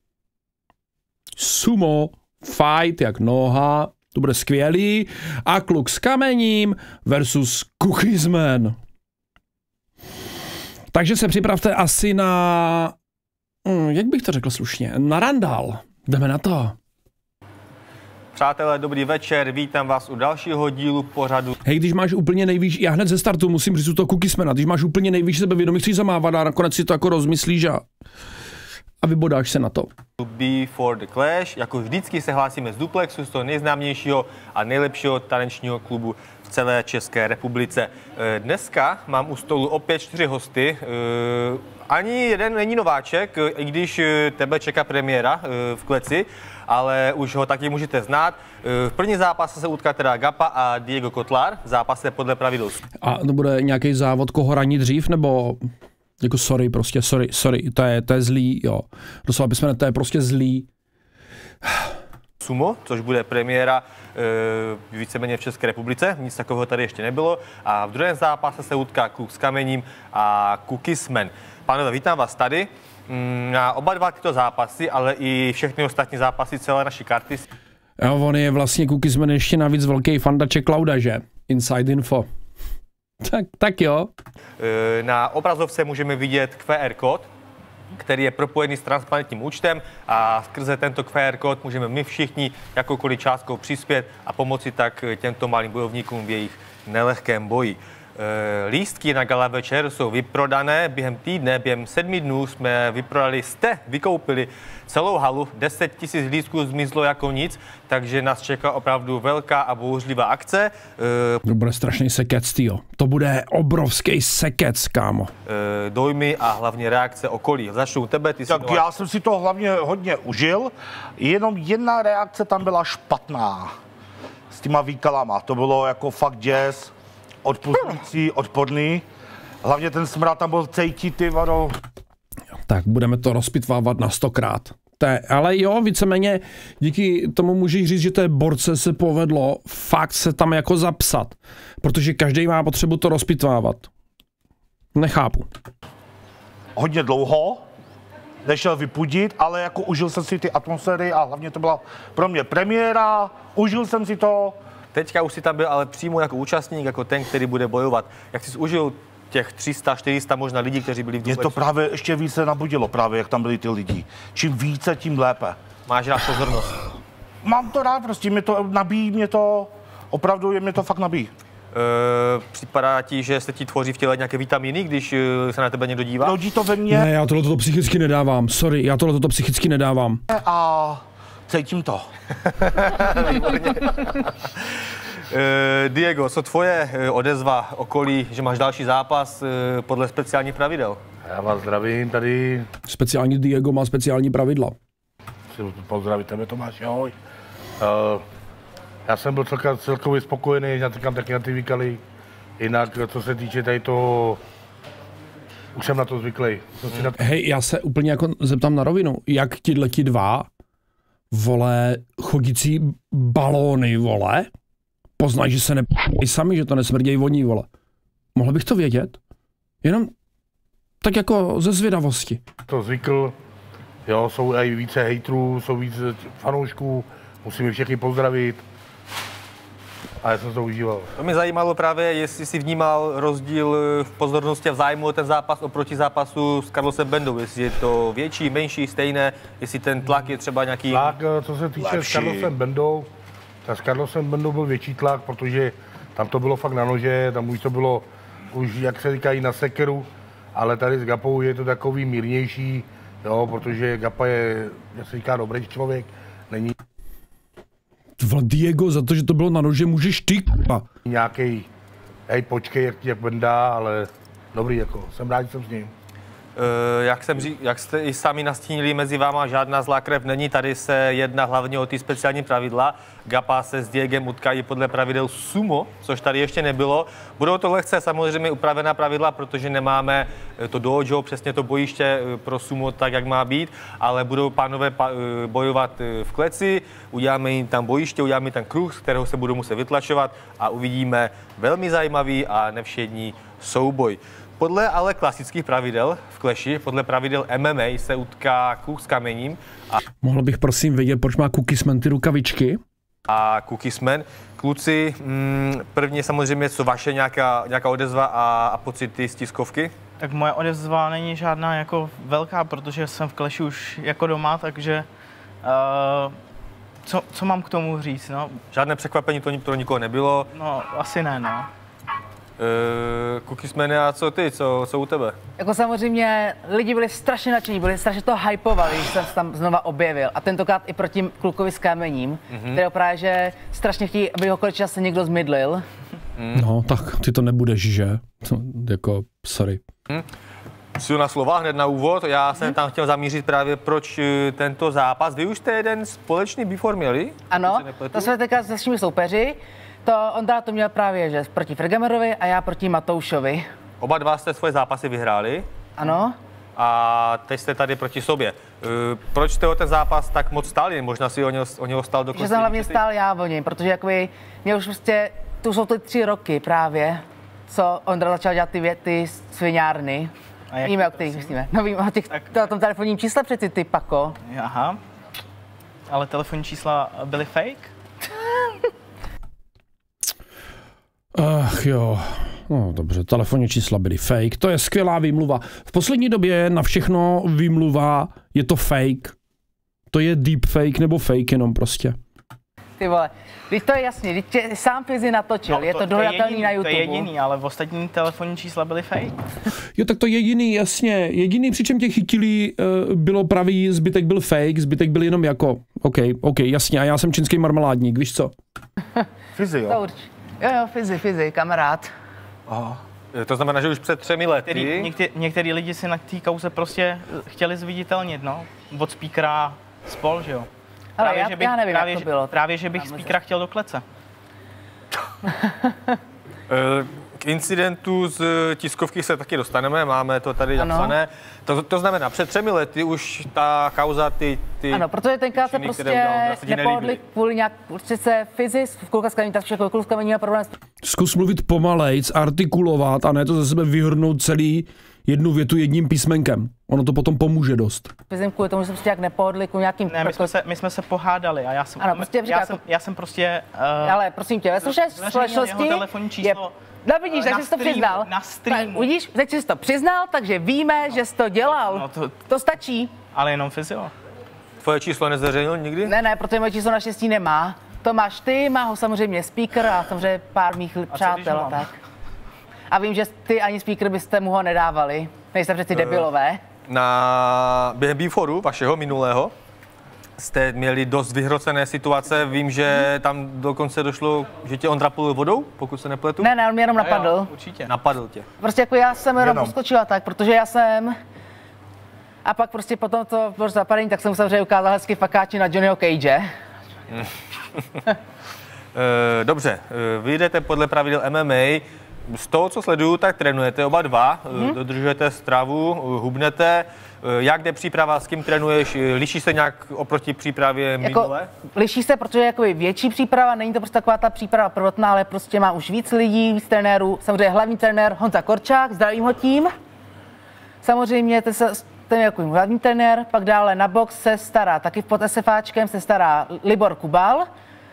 Sumo, fight jak noha, to bude skvělý. A kluk s kamením versus Cookiesman. Takže se připravte asi na... hm, Jak bych to řekl slušně? Na randál. Jdeme na to. Přátelé, dobrý večer, vítám vás u dalšího dílu pořadu Hej, když máš úplně nejvíc, já hned ze startu musím říct u toho Cookiesmana, když máš úplně nejvíc sebevědomí, chceš zamávat a nakonec si to jako rozmyslíš a, a vybodáš se na to. Before the Clash. Jako vždycky se hlásíme z Duplexu, z toho nejznámějšího a nejlepšího tanečního klubu celé České republice. Eh, Dneska mám u stolu opět čtyři hosty. Eh, Ani jeden není nováček, eh, i když tebe čeká premiéra v kleci, ale už ho taky můžete znát. V první zápase se utká teda Gapa a Diego Kotlar. V zápase podle pravidel A to bude nějaký závod, koho ranit dřív, nebo jako sorry, prostě sorry, sorry, to je, to je zlý, jo. Doslova bychom, to je prostě zlý. Sumo, což bude premiéra e, víceméně v České republice, nic takového tady ještě nebylo. A v druhém zápase se utká Kluk s kamením a Kukismen. Pánové, vítám vás tady. Mm, Na oba dva tyto zápasy, ale i všechny ostatní zápasy celé naší karty A on je vlastně Cookiesman ještě navíc velký fanda Klauda, že? Inside info. Tak, tak jo. E, Na obrazovce můžeme vidět QR kód, který je propojený s transparentním účtem a skrze tento QR kód můžeme my všichni jakoukoliv částkou přispět a pomoci tak těmto malým bojovníkům v jejich nelehkém boji. E, Lístky na gala večer jsou vyprodané. Během týdne, během sedmi dnů jsme vyprodali, jste vykoupili celou halu. 10 tisíc lístků zmizlo jako nic, takže nás čeká opravdu velká a bouřlivá akce. E, To bude strašný sekec, týjo. To bude obrovský sekec, kámo. e, dojmy a hlavně reakce okolí. Začnu u tebe, ty Tak já jsem si to hlavně hodně užil, jenom jedna reakce tam byla špatná s těma výkalama. To bylo jako fakt jazz, odpustující, odporný. Hlavně ten smrad tam byl cejtí, ty vado. Tak budeme to rozpitvávat na stokrát. To je, ale jo, víceméně díky tomu můžeš říct, že té borce se povedlo fakt se tam jako zapsat. Protože každý má potřebu to rozpitvávat. Nechápu. hodně dlouho, nešel vypudit, ale jako užil jsem si ty atmosféry a hlavně to byla pro mě premiéra, užil jsem si to. Teďka už si tam byl ale přímo jako účastník, jako ten, který bude bojovat. Jak jsi si užil těch 300, 400 možná lidí, kteří byli v Mě to právě ještě více nabudilo, právě jak tam byli ty lidi. Čím více, tím lépe. Máš rád pozornost. Mám to rád, prostě mě to nabíjí, mě to, opravdu je mě to fakt nabíjí. E, připadá ti, že se ti tvoří v těle nějaké vitamíny, když e, se na tebe někdo dívá? Rodí to ve mně Ne, já tohle to psychicky nedávám. Sorry, já tohle to psychicky nedávám. a cítím to. E, Diego, co tvoje e, odezva okolí, že máš další zápas e, podle speciálních pravidel? Já vás zdravím tady, Speciální Diego má speciální pravidla. chci pozdravit tebe Tomáš, ahoj. Uh, já jsem byl celka, celkově spokojený, já říkám taky na ty výkaly. Jinak, co se týče tady toho, už jsem na to zvyklý. Si na Hej, já se úplně jako zeptám na rovinu, jak ti letí dva, vole, chodící balóny, vole, poznají, že se ne sami, že to nesmrdějí voní, vole. Mohl bych to vědět? Jenom tak jako ze zvědavosti. to zvykl. Jo, jsou i více hejtrů, jsou více fanoušků, musím je všechny pozdravit. A já jsem to užíval. To mě zajímalo právě, jestli jsi vnímal rozdíl v pozornosti a v zájmu o ten zápas oproti zápasu s Carlosem Bendou. Jestli je to větší, menší, stejné, jestli ten tlak je třeba nějaký... Tlak, eh, co se týče Lepší. s Carlosem Bendou, tak s Carlosem Bendou byl větší tlak, protože tam to bylo fakt na nože, tam už to bylo, už jak se říkají, na sekeru, ale tady s Gapou je to takový mírnější, jo, protože Gapa je, jak se říká, dobrý člověk, Diego, za to, že to bylo na nože, můžeš ty, k***a. nějaký, hej, počkej, jak, jak Benda, ale dobrý, jako, jsem rád, že jsem s ním. Eh, Jak, jsem, jak jste i sami nastínili, mezi váma žádná zlá krev není. Tady se jedná hlavně o ty speciální pravidla. Gapa se s Diegem utkají podle pravidel sumo, což tady ještě nebylo. Budou to lehce samozřejmě upravená pravidla, protože nemáme eh, to dojo, přesně to bojiště eh, pro sumo tak, jak má být, ale budou pánové eh, bojovat v kleci, uděláme jim tam bojiště, uděláme tam kruh, z kterého se budou muset vytlačovat a uvidíme velmi zajímavý a nevšední souboj. Podle ale klasických pravidel v kleši, podle pravidel MMA se utká kluk s kamením a, Mohl bych prosím vědět, proč má Cookiesman ty rukavičky? A Cookiesman. Kluci, mm, prvně samozřejmě, co vaše nějaká, nějaká odezva a, a pocity z tiskovky? Tak moje odezva není žádná jako velká, protože jsem v Clashi už jako doma, takže uh, co, co mám k tomu říct, no? Žádné překvapení to pro nikoho nebylo. No, asi ne, no. Uh, Cookiesman, a co ty, co, co u tebe? Jako samozřejmě lidi byli strašně nadšení, byli strašně to hypovali, když jsem se tam znova objevil. A tentokrát i proti klukovi s kamením, mm-hmm. který právě, že strašně chtějí, aby ho konečně se někdo zmydlil. No, tak ty to nebudeš, že? To, jako, sorry. Silná slova hned na úvod. Já jsem tam chtěl zamířit právě, proč eh, tento zápas. Vy už jste jeden společný before měli? Ano, to jsme teďka se svými soupeři. To Ondra to měl právě, že proti Fergamerovi a já proti Matoušovi. Oba dva jste svoje zápasy vyhráli. Ano, a teď jste tady proti sobě. Eh, Proč jste o ten zápas tak moc stáli? Možná si o něho, o něho stál dokonce. že jsem hlavně ty? stál já o něj, protože jakoby, mě už prostě, tu jsou to tři roky právě, co Ondra začal dělat ty, vě, ty sviňárny. A jak Víme, o kterých myslíme. No víme o těch, Tak- to, o tom telefonním čísle přeci ty pako. Aha. Ale telefonní čísla byly fake? Ach jo, no dobře, telefonní čísla byly fake, to je skvělá výmluva. V poslední době na všechno výmluva, je to fake. To je deep fake nebo fake jenom prostě. Ty vole, když to je jasně, když tě sám Fizi natočil, No, je to, dohledatelný jediný, na YouTube. To je jediný, ale v ostatní telefonní čísla byly fake. Jo, tak to jediný, jasně, jediný, přičem tě chytili, uh, bylo pravý, zbytek byl fake, zbytek byl jenom jako, OK, OK, jasně, a já jsem čínský marmeládník, víš co? Fyzi, To jo? Jo, jo, Fizi, Fizi, kamarád. Aha. Eh, To znamená, že už před třemi lety. Který, některý, některý lidi si na té kauze prostě eh, chtěli zviditelnit, no. Od speakera spol, že jo. Ale já- já nevím, jak právě, to že- bylo. Právě, že bych speakera chtěl do klece. K incidentu z eh, tiskovky se taky dostaneme, máme to tady Ano. napsané. To, to znamená, před třemi lety už ta kauza, ty, ty Ano, protože tenkrát se činy, prostě se nepohodli kvůli nějak, určitě se Fizi, v kulka tak všechno kulka problém Zkus mluvit pomalejc, artikulovat a ne to ze sebe vyhrnout celý jednu větu jedním písmenkem. Ono to potom pomůže dost. Fizem kvůli tomu, že jsme prostě jak nepohodli kvůli nějakým... Ne, my jsme, se, my jsme se pohádali a já jsem, Ano, prostě já, říká jsem, já jsem prostě... Uh, Ale prosím tě, ve společnosti telefonní číslo, No vidíš, takže na jsi to přiznal. na streamu. Vidíš, teď jsi to přiznal, takže víme, že jsi to dělal. No to- to stačí. ale jenom fyzio. Tvoje číslo nezveřejnil nikdy? Ne, ne, protože moje číslo naštěstí nemá. To máš ty, má ho samozřejmě speaker a samozřejmě pár mých přátel tak. A vím, že ty ani speaker byste mu ho nedávali. Nejste přeci debilové. Na, během Beforu, vašeho minulého, jste měli dost vyhrocené situace. Vím, že tam dokonce došlo, že tě on trapil vodou, pokud se nepletu. Ne, ne, on mě jenom Jo, napadl. určitě. Napadl tě. Prostě jako já jsem jenom Jenom. poskočila tak, protože já jsem... A pak prostě potom to bylo zapadení, tak jsem samozřejmě ukázal hezky fakáči na Johnnyho Cage. Eh, Dobře, eh, vy jdete podle pravidel MMA. Z toho, co sleduju, tak trénujete oba dva, hmm. dodržujete stravu, eh, hubnete. Eh, Jak jde příprava, s kým trénuješ? Liší se nějak oproti přípravě Jako, liší se, protože je větší příprava, není to prostě taková ta příprava prvotná, ale prostě má už víc lidí, víc trenérů. Samozřejmě hlavní trenér Honza Korčák, zdravím ho tím. Samozřejmě ten, se, ten je jako hlavní trenér, pak dále na box se stará taky pod SFáčkem, se stará Libor Kubal.